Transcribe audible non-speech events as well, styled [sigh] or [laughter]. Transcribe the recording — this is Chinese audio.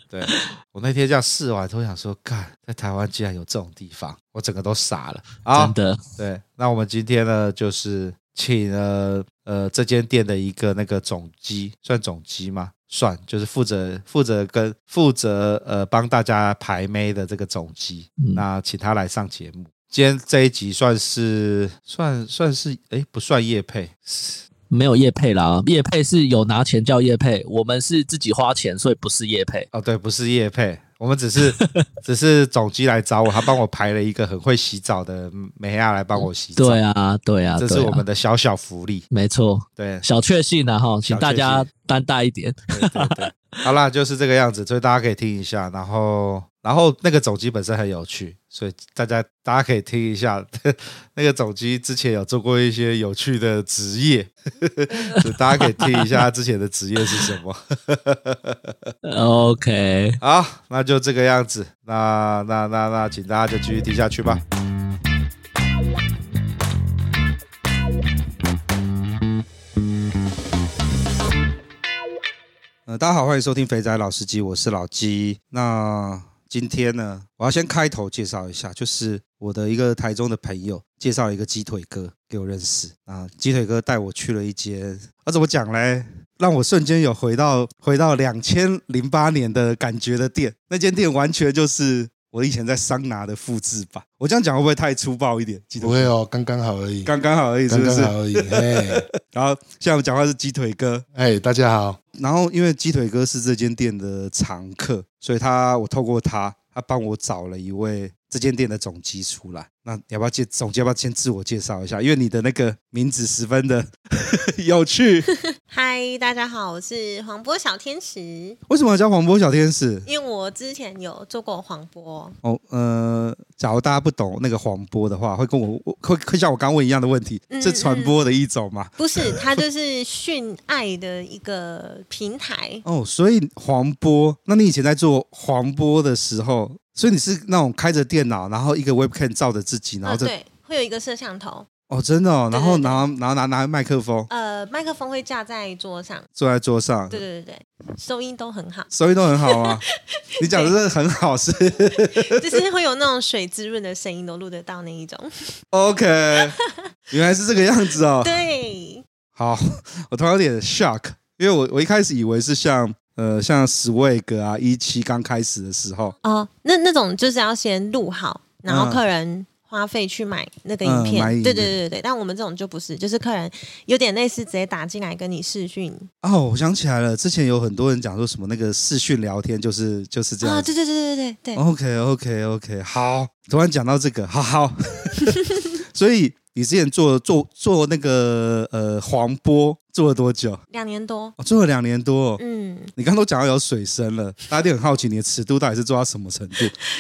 对我那天这样试完，都想说，干，在台湾竟然有这种地方，我整个都傻了啊真！的，对，那我们今天呢，就是请了呃这间店的一个那个总机，算总机吗？算，就是负责负责跟负责呃帮大家排妹的这个总机，嗯那请他来上节目。今天这一集算是算算是哎不算夜配，没有叶配啦，叶配是有拿钱叫叶配，我们是自己花钱，所以不是叶配。哦，对，不是夜配，我们只是只是总机来找我，他帮我排了一个很会洗澡的美亚来帮我洗澡，对啊，对啊，这是对我啊们，的小小福利。没错，对，小确幸啊哈，请小确幸大家担待一点。对对对，好啦，就是这个样子，所以大家可以听一下。然后，然后那个总机本身很有趣，所以大家大家可以听一下。 [laughs] 那个总机之前有做过一些有趣的职业， [laughs] 所以大家可以听一下他之前的职业是什么。 OK，好，那就这个样子。那那那那，请大家就继续听下去吧。呃，大家好，欢迎收听《肥仔老司机》，我是老鸡。那今天呢，我要先开头介绍一下，就是我的一个台中的朋友介绍了一个鸡腿哥给我认识啊，鸡腿哥带我去了一间，啊，怎么讲嘞？让我瞬间有回到回到两千零八年的感觉的店，那间店完全就是我以前在桑拿的复制版。我这样讲会不会太粗暴一点？鸡腿不会哦，刚刚好而已，刚刚好而已，是刚不刚是？好而已。 [laughs] 嘿，然后现在我们讲话是鸡腿哥，哎，大家好，然后因为鸡腿哥是这间店的常客，所以他我透过他，他帮我找了一位这间店的总机出来。那你要不要介总机要不要先自我介绍一下？因为你的那个名字十分的 [laughs] 有趣。嗨，大家好，我是黄波小天使。为什么叫黄波小天使？因为我之前有做过黄波，哦，呃，假如大家不懂那个黄波的话，会跟我会会像我刚问一样的问题，嗯是传播的一种嘛？不是它就是训爱的一个平台。哦，所以黄波，那你以前在做黄波的时候，所以你是那种开着电脑，然后一个 webcam 照着自己，然后呃，再、对，会有一个摄像头，哦，真的、哦，对然后对对拿然后拿拿麦克风呃，麦克风会架在桌上。坐在桌上，，对对对对，收音都很好收音都很好 [laughs] 啊。你讲的真的很好，是就是会有那种水滋润的声音都录得到那一种。 OK，原来是这个样子哦。对，好，我突然有点 shock，因为我我一开始以为是像呃像 Swag 啊一期刚开始的时候，哦，那那种就是要先录好，然嗯后客人花费去买那个嗯影片。买影对片对对对对，但我们这种就不是，就是客人有点类似直接打进来跟你视讯。哦，我想起来了，之前有很多人讲说什么那个视讯聊天就是就是这样啊，子。哦对对对对对对， OK OK OK，好，突然讲到这个，好好， [laughs] 所以你之前做做做那个呃黄波做了多久？两年多。哦、做了两年多、哦。嗯，你刚刚都讲到有水深了，大家一定很好奇你的尺度到底是做到什么程度。